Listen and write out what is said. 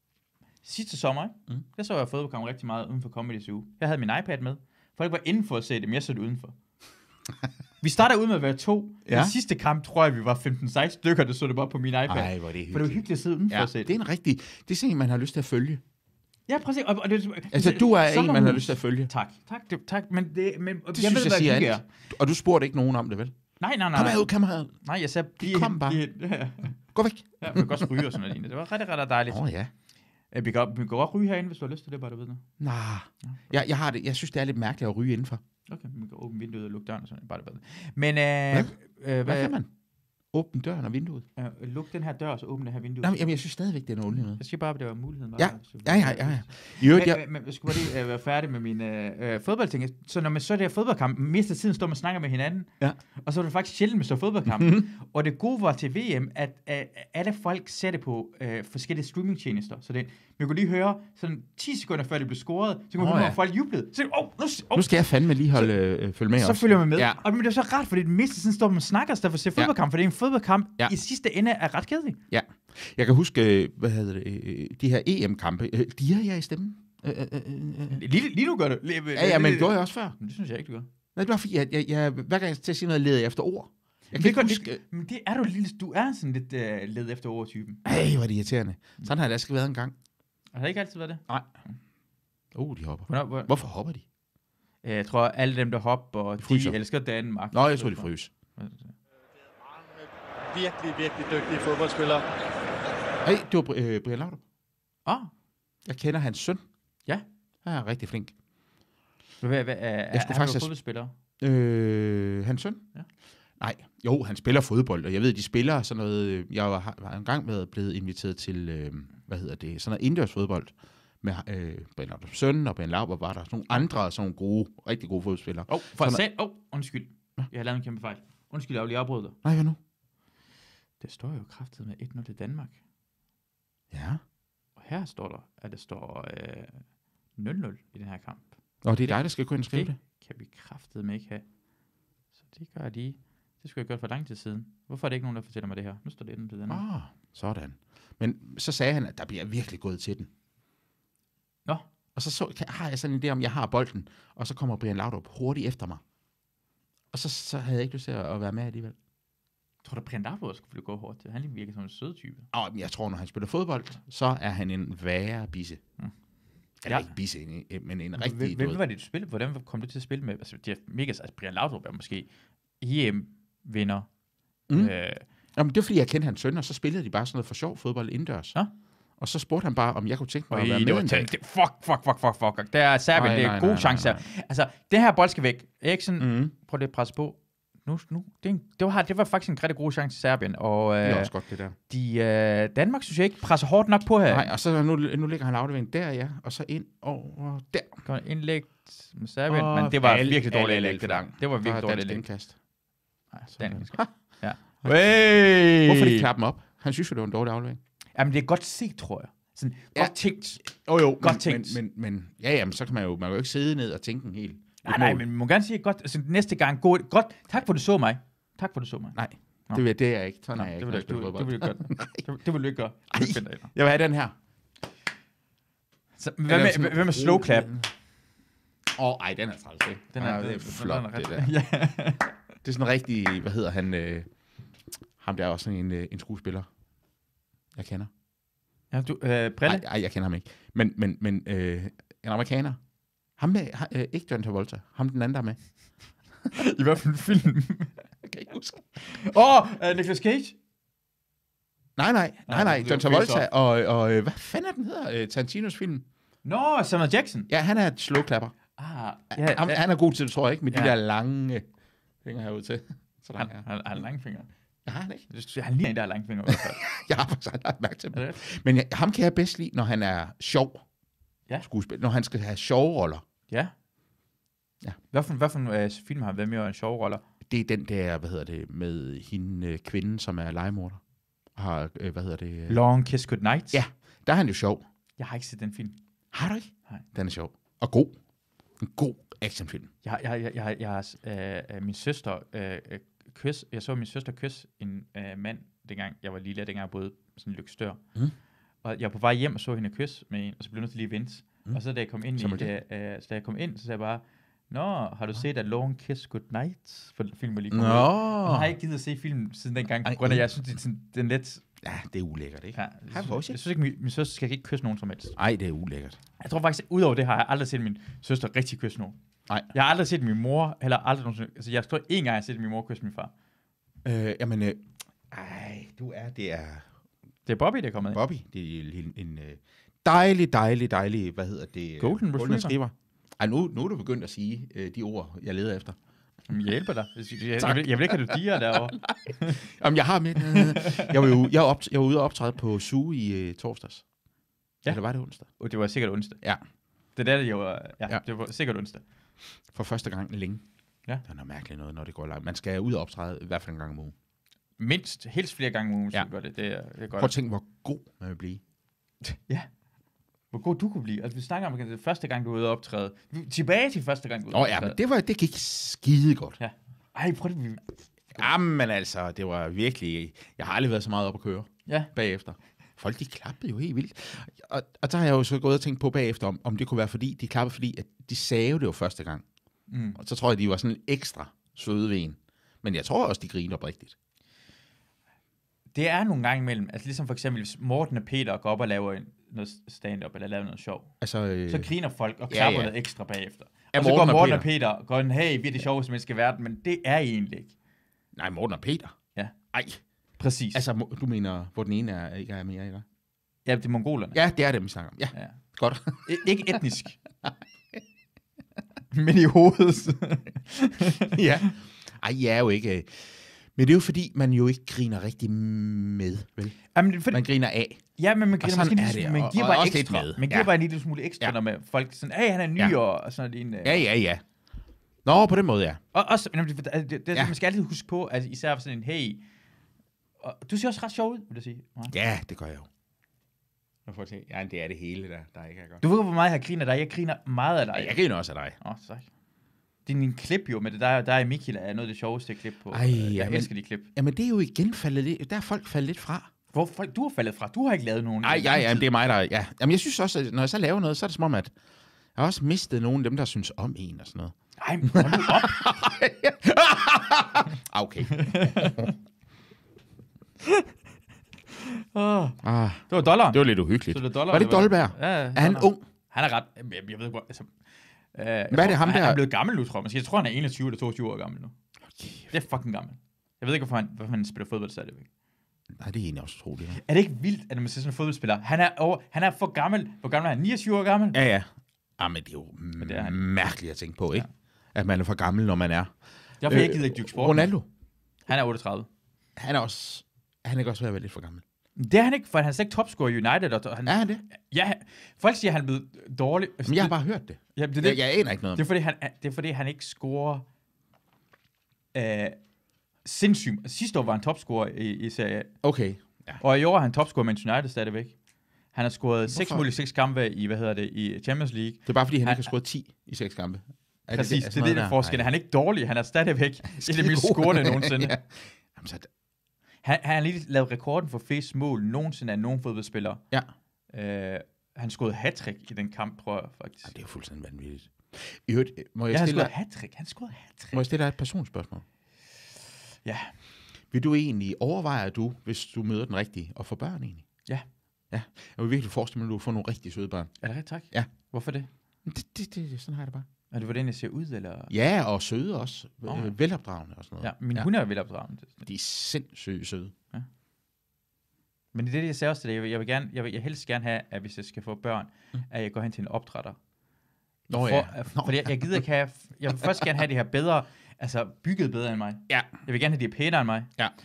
sidste sommer, ikke? Mm. der så jeg fodboldkamp rigtig meget uden for Comedy Zoo. Jeg havde min iPad med. Folk var indenfor at se det, men jeg så det udenfor. vi starter ud med at være to. Ja. Ja. Den sidste kamp, tror jeg, vi var 15-16 stykker, der så det bare på min iPad. Ej, hvor er det For det var hyggeligt. hyggeligt at sidde udenfor ja. Ja, og se det er det. en rigtig... Det er sådan en, man har lyst til at følge. Ja, præcis. Og, og det, ligesom- Altså, du er en, man har Sommerhus. lyst til at følge. Tak, tak, det, tak. Men, det, men Det jeg synes jeg hvad siger hygge er. andet. Og du spurgte ikke nogen om det, vel? Nej, nej, nej. Kom nej. herud, kammerat. Nej, jeg sagde, bliv kom hen, bare. bliv hen. Gå væk. Ja, man kan også ryge og sådan noget lignende. Det var rigtig, rigtig dejligt. Åh oh, ja. Øh, Vi kan, vi kan godt ryge herinde, hvis du har lyst til det, bare du ved det. Nah. Jeg, jeg, har det. jeg synes, det er lidt mærkeligt at ryge indenfor. Okay, vi kan åbne vinduet og lukke døren og sådan noget, bare du ved det. Men øh, øh, Hvad hvad, kan man? Åbne døren og vinduet. øh, luk den her dør, og så åbne det her vindue. Nå, men, jamen, jeg synes stadigvæk, det er noget noget. Jeg siger bare, at det var muligheden. Var Ja, der, så- ja, ja, ja. ja. I øvrigt, jeg, Men, men, men skulle bare lige øh, være færdig med min øh, øh, fodboldting. Så når man så det her fodboldkamp, mest af tiden står man og snakker med hinanden, Ja. Mhm. og så er det faktisk sjældent, man så fodboldkamp. Mm-hmm. Og det gode var til VM, at øh, alle folk ser det på øh, forskellige streamingtjenester. Så det, man kunne lige høre, sådan 10 sekunder før det blev scoret, så kunne man Nå, høre, ja. at folk jublede. Så åh, oh, nu, oh, nu skal jeg fandme lige holde, øh, følge med så også. følger man med. Ja. Ja. Og men det er så rart, fordi det meste af tiden står man og snakker, i stedet for at se Ja. fodboldkamp, for det er en fodboldkamp Ja. ja. i sidste ende er ret kedelig. ja. Jeg kan huske, øh, hvad hedder det, øh, de her EM-kampe. Øh, De har jeg i stemmen. Øh, øh, øh, øh. Lige, lige nu gør det. Lige, Ja, ja, men det gjorde jeg også før. Men det synes jeg ikke, du gør. Nej, det var fordi, jeg, jeg, jeg, hver gang jeg til at sige noget, leder jeg efter ord. Jeg kan Det ikke gør huske... det, men det er du lille, du er sådan lidt øh, led efter overtypen. Ej, hvor er det irriterende. Sådan har det altså ikke været engang. Har det ikke altid været det? Uh, de hopper. Hvornår, hvor, Hvorfor hopper de? Øh, jeg tror, alle dem, der hopper, de, fryser. elsker Danmark. Nå, jeg tror, de fryser. virkelig, virkelig dygtige fodboldspillere. Hey, det var Bri- øh, Brian Laudrup. Åh, Jeg kender hans søn. Ja. Han er rigtig flink. Hvad, hvad, er, jeg skulle skulle er, faktisk faktisk... have- Er fodboldspiller? Øh, hans søn? Ja. Nej, jo, han spiller fodbold, og jeg ved, de spiller sådan noget... øh, Jeg var, har engang været blevet inviteret til, øh, hvad hedder det, sådan noget indendørs fodbold med øh, Brian Laudrup søn, og Brian Laudrup var der sådan nogle andre, sådan nogle gode, rigtig gode fodboldspillere. Åh, oh, for Sådan- selv. Åh, oh, undskyld. Jeg har lavet en kæmpe fejl. Undskyld, jeg vil lige afbryde dig. Nej, hvad nu? Det står jo kraftet med 1-0 til Danmark. Ja. Og her står der, at det står øh, 0-0 i den her kamp. Nå, det er dig, der skal gå ind og skrive det. Det kan vi kraftet med ikke have. Så det gør de. Det skulle jeg gøre for lang tid siden. Hvorfor er det ikke nogen, der fortæller mig det her? Nu står det 1-0 til Danmark. Ah, sådan. Men så sagde han, at der bliver virkelig gået til den. Nå. Og så, så kan- har jeg sådan en idé om, jeg har bolden, og så kommer Brian Laudrup hurtigt efter mig. Og så, så havde jeg ikke lyst til at at være med alligevel. Jeg tror du, Brian Darbo skulle blive gå hårdt til? Han lige virker som en sød type. Og jeg tror, når han spiller fodbold, så er han en værre bisse. Mm. Eller Ja. ja. ikke bisse, en- en- men en Hvem- rigtig... du Hvem ved- var det, du spillede? Hvordan kom du til at spille med? Altså, det er mega, altså Brian Laudrup er måske EM-vinder. Mm. Øh, Jamen, det var, fordi jeg kendte hans søn, og så spillede de bare sådan noget for sjov fodbold indendørs. Nå. Og så spurgte han bare, om jeg kunne tænke mig og at være i, det med var en dag. tænkt, det- fuck, fuck, fuck, fuck, fuck. Der er Serbien, Nej, det nej, er nej, gode nej, chancer. Altså, det her bold skal væk. Eriksen, mm. Mm. prøv lige at presse på. Nu, nu, det, er en, det, var, det var faktisk en rigtig god chance til Serbien, og Det er øh, også godt, det der. de, øh, Danmark synes jeg ikke presser hårdt nok på her. Nej, og så nu, nu ligger han afleveringen der, ja, og så ind over der. Kom indlæg med Serbien, Og- men det var Al- virkelig al- dårligt al- indlæg, det der. al- Det var Der er virkelig dårligt dansk indlæg. indkast. Nej, Sådan. dansk. Ha, Ja. Hey! Hvorfor de klappe dem op? Han synes jo, det var en dårlig aflevering. Jamen, det er godt set, tror jeg. Sådan, Ja. godt tænkt. Oh, jo, Godt men, tænkt. Men, men, men, ja, jamen, så kan man jo, man kan jo ikke sidde ned og tænke en hel. et Nej, nej, mål. men man må gerne sige godt. Altså, næste gang, god, godt. Tak for, du så mig. Tak for, du så mig. Nej, Nå. det, vil, det er jeg ikke. Sådan er jeg det ikke, vil når du jeg ikke. spiller Det, fodbold. det vil du ikke gøre. Det, det vil du ikke gøre. Det vil du ikke gøre. Jeg vil have den her. Så, hvad, med, hvad med slow clap? Åh, oh, ej, den er træls, ikke? Den er, ah, den- det er den- flot, den er det ret- der. Det er sådan en rigtig, hvad hedder han? Øh, ham der er også sådan en, øh, en skuespiller, jeg kender. ja. ja, du, øh, Brille? Nej, ej, jeg kender ham ikke. Men, men, men øh, en amerikaner. Ham med, ha, øh, ikke John Travolta. Ham den anden, der er med. I hvert fald en film. Jeg kan ikke huske. Åh, oh, uh, Nicolas Cage? Nej, nej, nej, det nej. er John jo Chris Travolta og, og øh, hvad fanden er den hedder? Øh, Tarantinos film. Nå, Samuel Jackson. Ja, han er et slowklapper. Ah, Ja, ham, ja, han er god til det, tror jeg ikke, med ja. Ja. de der lange øh, fingre herude til. Så der han, er. han, han har lange fingre. Jeg har han ikke. Jeg synes, Han ligner en, der har lange fingre. i hvert fald. Jeg har faktisk aldrig lagt mærke til Er dem. det Men jeg, ham kan jeg bedst lide, når han er sjov. Ja. Skuespiller. Når han skal have sjove roller. ja. Ja. Hvad for, hvad for en øh, film har været med i en sjov roller? Det er den der, hvad hedder det, med hende øh, kvinden, som er legemorder. Har, øh, hvad hedder det? øh, Long Kiss Goodnight? Ja. Der er han jo sjov. Jeg har ikke set den film. Har du ikke? Nej. Den er sjov. Og god. En god actionfilm. Jeg, har- jeg, jeg, jeg, har- jeg har øh, øh, min søster øh, øh, kys, jeg så min søster kys en øh, mand, dengang jeg var lille, dengang jeg boede sådan en lykstør. Mm. Og jeg var på vej hjem og så hende kys med en, og så blev jeg nødt til lige at vente. Mm. Mm. Og så da jeg kom ind, i, Som er øh, øh, så da jeg kom ind, så sagde jeg bare, Nå, har du set A Long Kiss Goodnight? For den film, jeg lige kom ud. Og Jeg har ikke gidet at se filmen siden dengang, Ej, på grund af, ej. jeg synes, det er sådan, den er lidt... Ja, det er ulækkert, ikke? Ja, Ja. jeg, Hej, synes, jeg Porsche. synes ikke, min, min søster skal ikke kysse nogen som helst. Ej, det er ulækkert. Jeg tror faktisk, udover det har jeg aldrig set min søster rigtig kysse nogen. Nej. Jeg har aldrig set min mor, eller aldrig nogensinde. Altså, jeg tror ikke engang, jeg har set min mor kysse min far. Øh, jamen, øh, ej, du er, det er Det er Bobby, der er kommet ind. Bobby. Det er en, en øh, dejlig, dejlig, dejlig, hvad hedder det? øh, Golden Retriever. Retriever. Ej, nu, nu er du begyndt at sige øh, de ord, jeg leder efter. Jamen, Jeg hjælper dig. Jeg, jeg, Tak. jeg, vil, jeg vil ikke have, du diger derovre. Jamen, jeg har mit. Øh, jeg, var jo, jeg, var op, jeg var ude og optræde på Zoo i øh, torsdags. Ja. Ja. Eller var det onsdag? Oh, det var sikkert onsdag. Ja. Det er der, jeg var, ja, Ja. ja. det var sikkert onsdag. For første gang længe. Ja. Det er noget mærkeligt noget, når det går langt. Man skal ud og optræde i hvert fald en gang om ugen. Mindst, helst flere gange om ugen, Ja. ja. gør det. Det er, det er Prøv at godt. tænke, hvor god man vil blive. Hvor god du kunne blive. Altså, vi snakker om, at det er første gang, du er ude og optræde. Vi- Tilbage til første gang, du er ude Nå og ja, optræde. men det, var, det gik skide godt. Ej, prøv det. vi- Jamen altså, det var virkelig... Jeg har aldrig været så meget op at køre Ja. bagefter. Folk, de klappede jo helt vildt. Og, og der har jeg jo så gået og tænkt på bagefter, om, om det kunne være fordi, de klappede, fordi at de sagde jo det jo første gang. Mm. Og så tror jeg, de var sådan ekstra søde ved en. Men jeg tror også, de griner rigtigt. Det er nogle gange imellem. Altså, ligesom for eksempel, hvis Morten og Peter går op og laver en, noget stand-up, eller laver noget sjov. Altså, øh, Så griner folk og Ja, ja. klapper ja, ja. noget ekstra bagefter. Ja, og så Morten går og Morten og Peter og går, en, hey, vi er det sjoveste menneske i verden, men det er I egentlig ikke. nej, Morten og Peter. Ja. Ej, Præcis. Altså, altså, mo- du mener, hvor den ene er, ikke er mere, ikke? ja, det er mongolerne. Ja, det er det, vi snakker om. Ja, Ja. godt. I- ikke etnisk. midt i hovedet. ja. Ej, jeg er jo ikke... øh, Men det er jo fordi, man jo ikke griner rigtig med, vel? Jamen, for, Man griner af. ja, men man, og griner sådan måske en lille er det, smule, man og- giver og bare også lidt ekstra. med. Man giver Ja. bare en lille smule ekstra, Ja. når man, folk sådan, hey, han er ny, Ja. og, og sådan en... øh, Ja, ja, ja. Nå, på den måde, ja. Og også, jamen, det, altså, det, det, Ja. ja. man skal altid huske på, at især for sådan en, hey, og, du ser også ret sjov ud, vil jeg sige. Mark. Ja, det gør jeg jo. Jeg får se. Ja, det er det hele, der, der ikke er godt. Du ved, hvor meget jeg griner af dig. Jeg griner meget af dig. Ej, jeg griner også af dig. Åh, sej. Det er en klip jo, men det der, der er i Mikkel er noget af det sjoveste klip på. Ej, Øh, jeg ja, men- elsker de klip. Jamen, det er jo igen faldet lidt... Der er folk faldet lidt fra. Hvor folk, du har faldet fra. Du har ikke lavet nogen. Nej, i ja, lang ja, tid. det er mig, der... Ja. Jamen, jeg synes også, at når jeg så laver noget, så er det som om, at jeg har også mistet nogle af dem, der synes om en og sådan noget. Ej, men hold nu op. Ah, okay. Åh, Ah, det var dollar. det var lidt uhyggeligt. Så det var dollar, var det eller hvad? Dolberg? Ja, Er han Dollar. ung? Han er ret... Jeg, jeg ved godt... Altså, øh, Hvad Hvad er det ham han, der- Han er blevet gammel nu, tror jeg. måske. Jeg tror, han er 21 eller 22 år gammel nu. Okay. Det er fucking gammel. Jeg ved ikke, hvorfor han, hvorfor han spiller fodbold stadigvæk. Nej, det er egentlig også utroligt. Er det ikke vildt, at når man ser sådan en fodboldspiller? Han er, over, han er for gammel. Hvor gammel er han? 29 år gammel? Ja, ja. Ah, men det er jo det er han. mærkeligt at tænke på, ikke? At man er for gammel, når man er. Derfor jeg gider ikke dyrke sport. Øh, Ronaldo, Han er 38. han er også... Han er ikke også ved at være lidt for gammel. Det er han ikke, for han er slet ikke topscorer i United. Og og han, Er han det? Ja, folk siger, at han er blevet dårlig. Men jeg har bare hørt det. Jamen, det, er Jeg, det, jeg aner ikke noget om det, er, det. fordi, han, det er fordi, han ikke scorer øh, sindssygt. Sidste år var han topscorer i, i Serie A, Okay. Ja. og i år er han topscorer med United stadigvæk. Han har scoret 6 Hvorfor? mål i 6 kampe i, hvad hedder det, i Champions League. Det er bare, fordi han Han- ikke har scoret 10 i seks kampe. Er Er Præcis, det, sådan det, det, det, noget er det der? forskel. Nej. Han er ikke dårlig, han er stadigvæk et af de mest Skidegod. scorende nogensinde. ja. Jamen, så, han, han har lige lavet rekorden for flest mål nogensinde af nogen fodboldspiller. ja. Øh, han scorede hat i den kamp, tror jeg faktisk. Jamen, det er jo fuldstændig vanvittigt. I øvrigt, øh, må jeg, Ja, han stille scorede dig, hat Han scorede hat må jeg stille dig et personspørgsmål? Ja. Vil du egentlig, overvejer du, hvis du møder den rigtige, at få børn egentlig? Ja. Ja, jeg vil virkelig forestille mig, at du får nogle rigtig søde børn. Er det rigtigt, tak? Ja. Hvorfor det? Men Det, det, det, sådan har jeg det bare. Er det, hvordan jeg ser ud, eller? Ja, og søde også. Nå, ja. Oh. Velopdragende og sådan noget. Ja, min ja. hund er vel opdraget. De er sindssygt søde. Men det er det, jeg sagde også til dig. Jeg vil, jeg vil, gerne, jeg vil jeg helst gerne have, at hvis jeg skal få børn, mm. at jeg går hen til en opdrætter. Nå For, ja. Nå. Fordi jeg, jeg gider ikke have... Jeg vil først gerne have det her bedre, altså bygget bedre end mig. Ja. Jeg vil gerne have, det er pænere end mig. Ja.